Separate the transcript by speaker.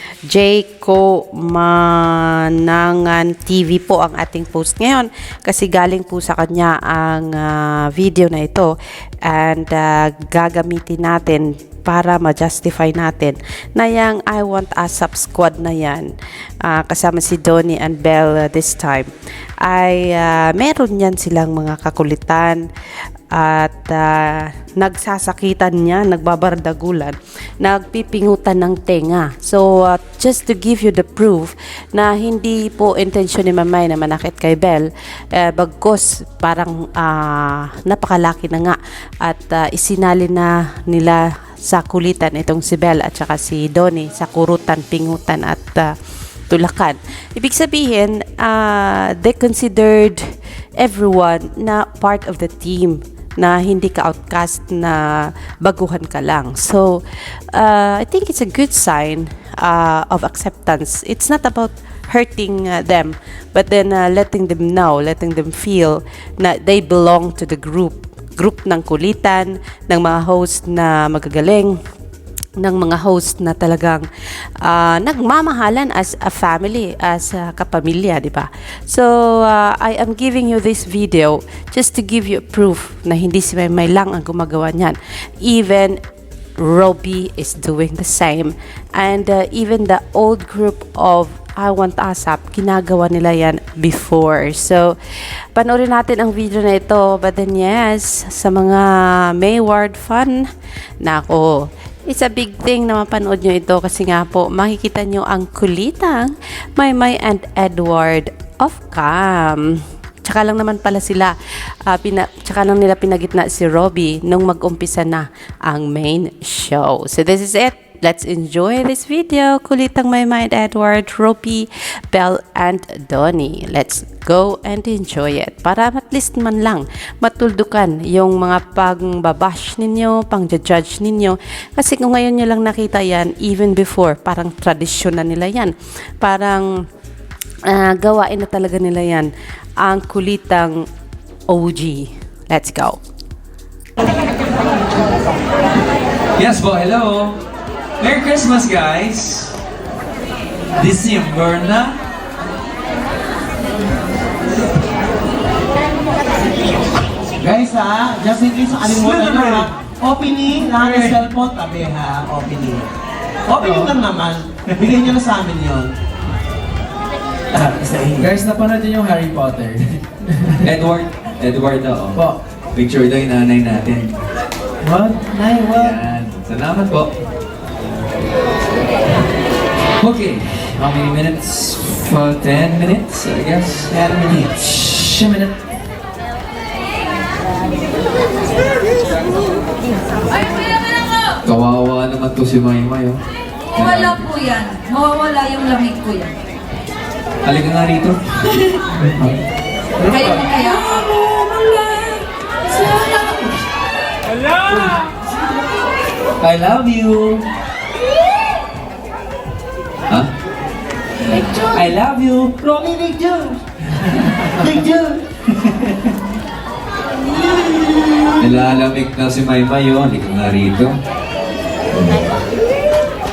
Speaker 1: Jayco Manangan TV po ang ating post ngayon? Kasi galing po sa kanya ang ah, video na ito and ah, gagamitin natin para ma-justify natin na yung I Want ASAP squad na yan ah, kasama si Donnie and Belle ah, this time ay ah, meron yan silang mga kakulitan at ah, nagsasakitan niya, nagbabardagulan, nagpipingutan ng tenga. So, ah, just to give you the proof na hindi po intensyon ni Mamay na manakit kay Belle, eh, bagkos parang ah, napakalaki na nga at ah, isinali na nila sa kulitan itong si Belle at saka si Donnie sa kurutan, pingutan at ah, tulakan. Ibig sabihin, ah, they considered everyone na part of the team na hindi ka outcast na baguhan ka lang. So, uh, I think it's a good sign uh, of acceptance. It's not about hurting uh, them, but then uh, letting them know, letting them feel na they belong to the group. Group ng kulitan, ng mga host na magagaling, ng mga host na talagang ah, nagmamahalan as a family, as a kapamilya, di ba? So, ah, I am giving you this video just to give you proof na hindi si Maymay lang ang gumagawa niyan. Even Robbie is doing the same. And uh, even the old group of I Want ASAP, ginagawa nila yan before. So, panoorin natin ang video na ito. But then yes, sa mga Mayward fan, nako, It's a big thing na mapanood nyo ito kasi nga po makikita nyo ang kulitang Maymay and Edward of Cam. Tsaka lang naman pala sila, ah, pina, tsaka lang nila pinagitna si Robbie nung mag-umpisa na ang main show. So this is it. Let's enjoy this video. Kulitang Maymay and Edward, Robbie, Belle, and Donnie. Let's go and enjoy it. Para at least man lang matuldukan yung mga pangbabash ninyo, pang-judge ninyo. Kasi kung ngayon nyo lang nakita yan, even before, parang tradisyon na nila yan. Parang ah, gawain na talaga nila yan. Ang kulitang OG. Let's go.
Speaker 2: Yes po, hello. Merry Christmas, guys. December na.
Speaker 3: Guys ha, just in case nakalimutan nyo ha, opening, lahat ng cellphone tabi ha, opening. Opening lang naman, bigyan nyo na sa amin yun.
Speaker 4: Guys, napanood niyo yung Harry Potter.
Speaker 2: Edward, Edward oh.
Speaker 4: po.
Speaker 2: Picture daw yung nanay natin.
Speaker 4: What? Nay, what?
Speaker 2: Yan. Salamat po. Okay. How many minutes? For 10 minutes, I guess.
Speaker 3: 10 minutes.
Speaker 4: A minute.
Speaker 2: Kawawa naman to si Maymay, oh.
Speaker 5: Wala po yan. Mawawala yung lamig ko yan.
Speaker 2: Halika nga rito.
Speaker 5: Kayo mo kaya?
Speaker 2: I love you. I love you.
Speaker 3: Romy, picture! Picture!
Speaker 2: Nilalamig na si Maymay, oh. Halika nga rito.